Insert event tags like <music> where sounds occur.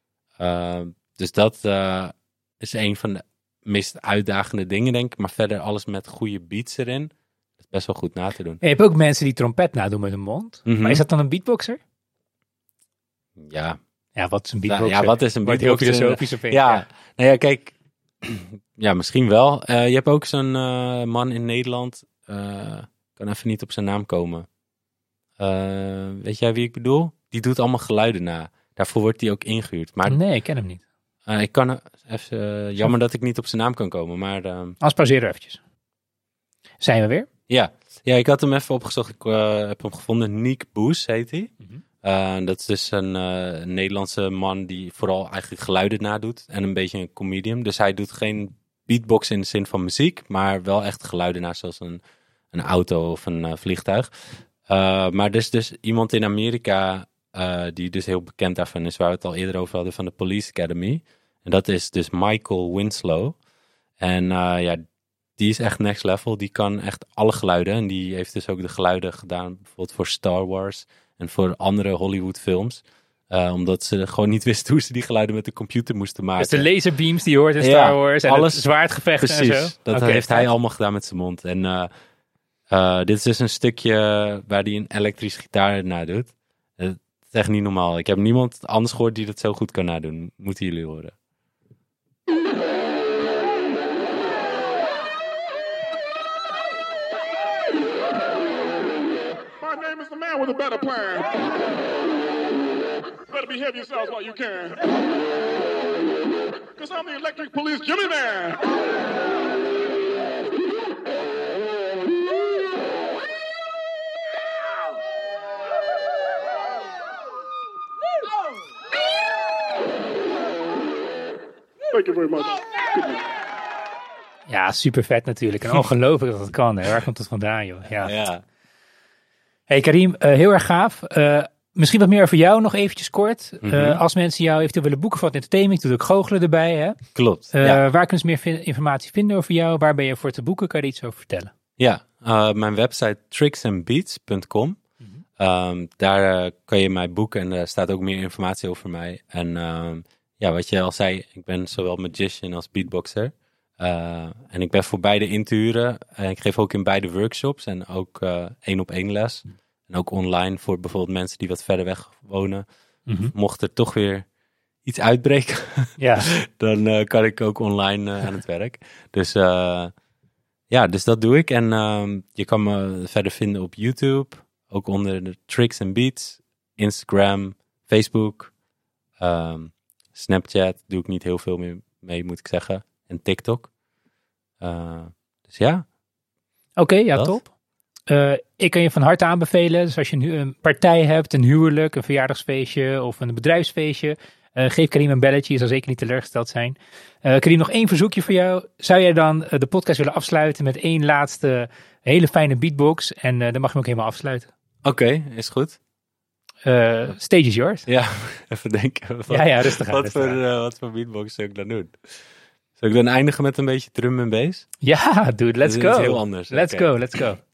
Ehm, dus dat eh, is een van de meest uitdagende dingen, denk ik. Maar verder alles met goede beats erin. Dat is best wel goed na te doen. Je hebt ook mensen die trompet nadoen met hun mond. Mhm. Maar is dat dan een beatboxer? Ja, Ja, wat is een beatboxer? ja wat is een Wordt heel beatboxer? filosofisch of Ja, nou ja, kijk. <clears throat> Ja, misschien wel. Eh, je hebt ook zo'n eh, man in Nederland. eh, ik kan even niet op zijn naam komen. Weet jij wie ik bedoel? Die doet allemaal geluiden na. Daarvoor wordt hij ook ingehuurd. Maar Nee, ik ken hem niet. ik kan... Even, jammer dat ik niet op zijn naam kan komen. Maar ehm, Anders pauzeren eventjes. Zijn we weer? ja. ja, ik had hem even opgezocht. Ik heb hem gevonden. Nick Boes heet hij. Mhm. Eh, dat is dus een eh, Nederlandse man die vooral eigenlijk geluiden nadoet. En een beetje een comedian. Dus hij doet geen beatbox in de zin van muziek. Maar wel echt geluiden na, zoals een, een auto of een eh, vliegtuig. Maar er is dus iemand in Amerika die dus heel bekend daarvan is. Waar we het al eerder over hadden van de Police Academy. En dat is dus Michael Winslow. En ja, die is echt next level. Die kan echt alle geluiden. En die heeft dus ook de geluiden gedaan bijvoorbeeld voor Star Wars en voor andere Hollywood films. Eh, omdat ze gewoon niet wisten hoe ze die geluiden met de computer moesten maken. Dus de laserbeams die je hoort in Ja, Star Wars en alles- het zwaardgevecht en zo. dat heeft hij allemaal gedaan met zijn mond. En eh, eh, dit is dus een stukje waar hij een elektrische gitaar nadoet. Het is echt niet normaal. Ik heb niemand anders gehoord die dat zo goed kan nadoen. Moeten jullie horen. Man with a better plan. Better behave yourselves while you can. Cause I'm the electric police Jimmy Man. Thank you very much. Ja, super vet natuurlijk. En ongelooflijk dat het kan. Hè. Waar komt het vandaan, joh? Ja. Ja, Hey Karim, eh, heel erg gaaf. Eh, misschien wat meer over jou nog eventjes kort. Eh, Mhm. als mensen jou eventueel willen boeken voor het entertainment, doe ook goochelen erbij. Hè? klopt. Ja. Waar kunnen ze meer informatie vinden over jou? Waar ben je voor te boeken? Kan je er iets over vertellen? Ja, mijn website tricksandbeats.com. Ehm, daar kan je mij boeken en daar staat ook meer informatie over mij. En ehm, ja, wat je al zei, ik ben zowel magician als beatboxer. Eh, en ik ben voor beide in te huren. En ik geef ook in beide workshops en ook eh, één op één les. En ook online voor bijvoorbeeld mensen die wat verder weg wonen. Mocht er toch weer iets uitbreken, Ja, <laughs> dan eh, kan ik ook online aan het werk. Dus ja, dus dat doe ik. En ehm, je kan me verder vinden op YouTube, ook onder de Tricks and Beats, Instagram, Facebook, ehm, Snapchat doe ik niet heel veel meer mee, moet ik zeggen. En TikTok. Eh, dus ja, oké, ja, Dat? top. Eh, ik kan je van harte aanbevelen. Dus als je nu een partij hebt, een huwelijk, een verjaardagsfeestje of een bedrijfsfeestje, eh, geef Karim een belletje. Je zal zeker niet teleurgesteld zijn. Eh Karim, nog één verzoekje voor jou. Zou jij dan de podcast willen afsluiten met één laatste hele fijne beatbox? En dan mag je hem ook helemaal afsluiten. oké, is goed. Stage is yours. Ja, <laughs> even denken. Wat, Ja, ja, rustig aan, Wat rustig voor, aan. wat voor beatbox zou ik dan doen? Zou ik dan eindigen met een beetje drum en bass? Ja, dude, let's Dat is go. heel anders. Let's go, let's go.